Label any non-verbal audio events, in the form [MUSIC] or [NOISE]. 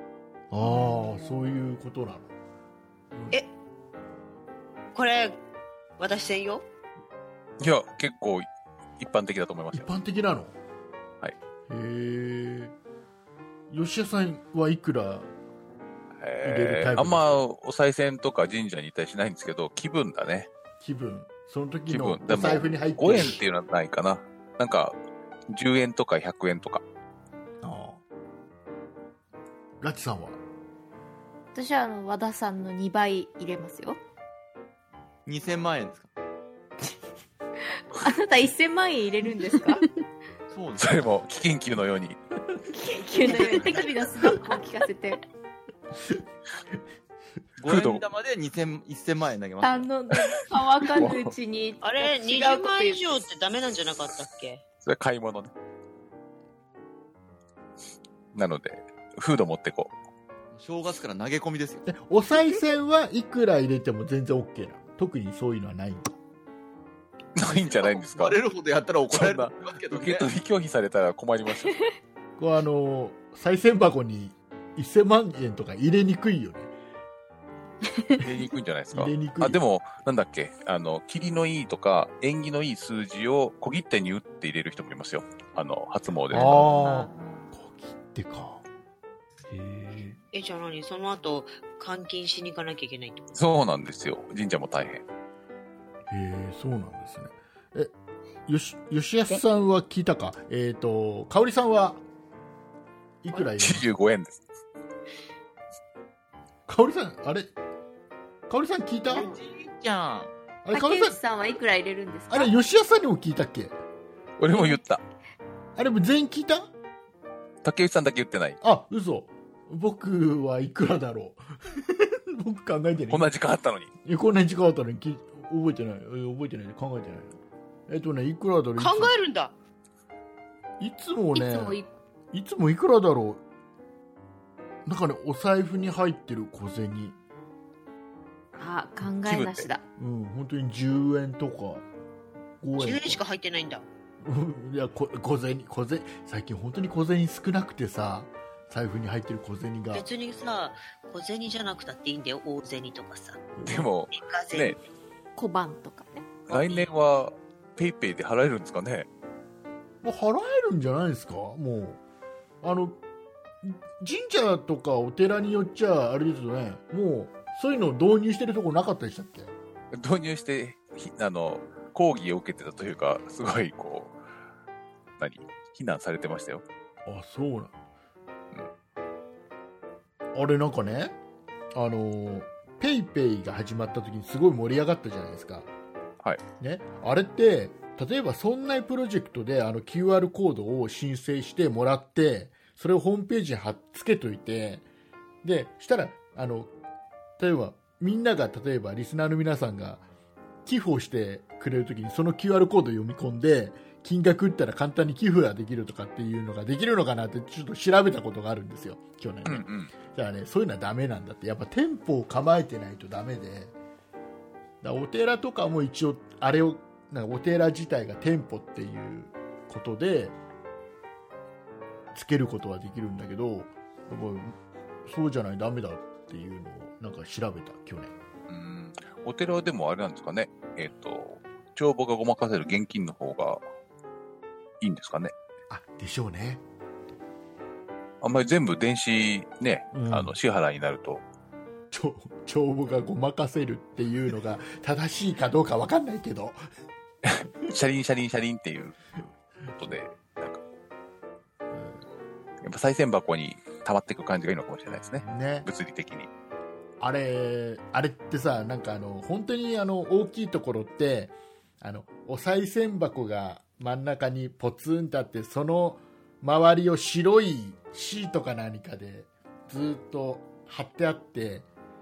ああ、そういうことなの。これ、私専用いや、結構一般的だと思います一よ。般的なのはい。へえ。吉田さんはいくら入れるタえイプーあんまお賽銭とか神社に行ったりしないんですけど、気分だね。気分その時の気分お財布に入って5円っていうのはないかな。なんか、10円とか100円とか。ああラチさんは私はあの和田さんの2倍入れますよ2000万円ですかあなた1000万円入れるんですかそうですそれも、貴金球のように。急な手首のスナップを聞かせ [LAUGHS] てフード5円玉で2000 1000万円投げます。あの乾かぬうちにあれ、違20うこと万言以う上ってダメなんじゃなかったっけそれは買い物ね。なので、フード持ってこう。正月から投げ込みですよ。でお賽銭はいくら入れても全然 OK なの特にそういうのはないんだ [LAUGHS] ないんじゃないんですかバレるほどやったら怒られるそんけど受けね。取り拒否されたら困りますよ。 [LAUGHS] これあの賽銭箱に1000万円とか入れにくいよね入れにくいんじゃないですか入れ。にくいあ、でも、なんだっけ、あの、霧のいいとか、縁起のいい数字を小切手に打って入れる人もいますよ。あの、初詣で。あああ小切手かへええ、じゃあ何その後、換金しに行かなきゃいけないってことそうなんですよ。神社も大変。へえ、そうなんですね。え、よし、吉安さんは聞いたかえっ、と、香織さんはいくらいる25円です。香織さん、あれ香織さん聞いたじいちゃん。あれ、香織竹内さん、さんはいくら入れるんですかあれ、吉安さんにも聞いたっけ俺も言った。あれ、全員聞いた竹内さんだけ言ってない。あ、嘘。僕はいくらだろう [LAUGHS] 僕考えてないこん。な時間あったのに。いやこんなに時間あったのにき覚えてない。え覚えてない。考えてない。えっとね、いくらだろういつ考えるんだいつもいねつもいいつもいくらだろうなんかね、お財布に入ってる小銭。あ考えなしだうん、本当に10円とか、5円10と円しか入ってないんだうんいや、こ小銭、小銭、最近本当に小銭少なくてさ、財布に入ってる小銭が。別にさ小銭じゃなくたっていいんだよ大銭とかさでも、イカ銭、ね、小判とかね来年はペイペイで払えるんですかねもう払えるんじゃないですかもう。あの、神社とかお寺によっちゃ、あれですよね、もう、そういうのを導入してるとこなかったでしたっけ導入して、ひあの、抗議を受けてたというか、すごい、こう、何非難されてましたよ。あそうなん、あれなんかねあのペイペイが始まった時にすごい盛り上がったじゃないですかはいねあれって例えばそんなプロジェクトであの QR コードを申請してもらってそれをホームページに貼っつけといてでしたらあの例えばみんなが例えばリスナーの皆さんが寄付をしてくれるときにその QR コードを読み込んで金額打ったら簡単に寄付ができるとかっていうのができるのかなってちょっと調べたことがあるんですよ去年ね、うんうん。だからねそういうのはダメなんだってやっぱ店舗を構えてないとダメでだからお寺とかも一応あれをなんかお寺自体が店舗っていうことでつけることはできるんだけどやっぱそうじゃないダメだっていうのをなんか調べた去年うんお寺はでもあれなんですかねえっ、と、帳簿がごまかせる現金の方がいいんですかねあでしょうねあんまり全部電子ね、うんあの、支払いになると、帳 [LAUGHS] 帳簿がごまかせるっていうのが正しいかどうかわかんないけどシャリンシャリンシャリンっていうことで、なんか、やっぱ再銭箱に溜まっていく感じがいいのかもしれないですね。ね物理的に。あれあれってさなんかあの本当にあの大きいところってあのお賽銭箱が真ん中にポツンとあってその周りを白いシートか何かでずっと貼ってあって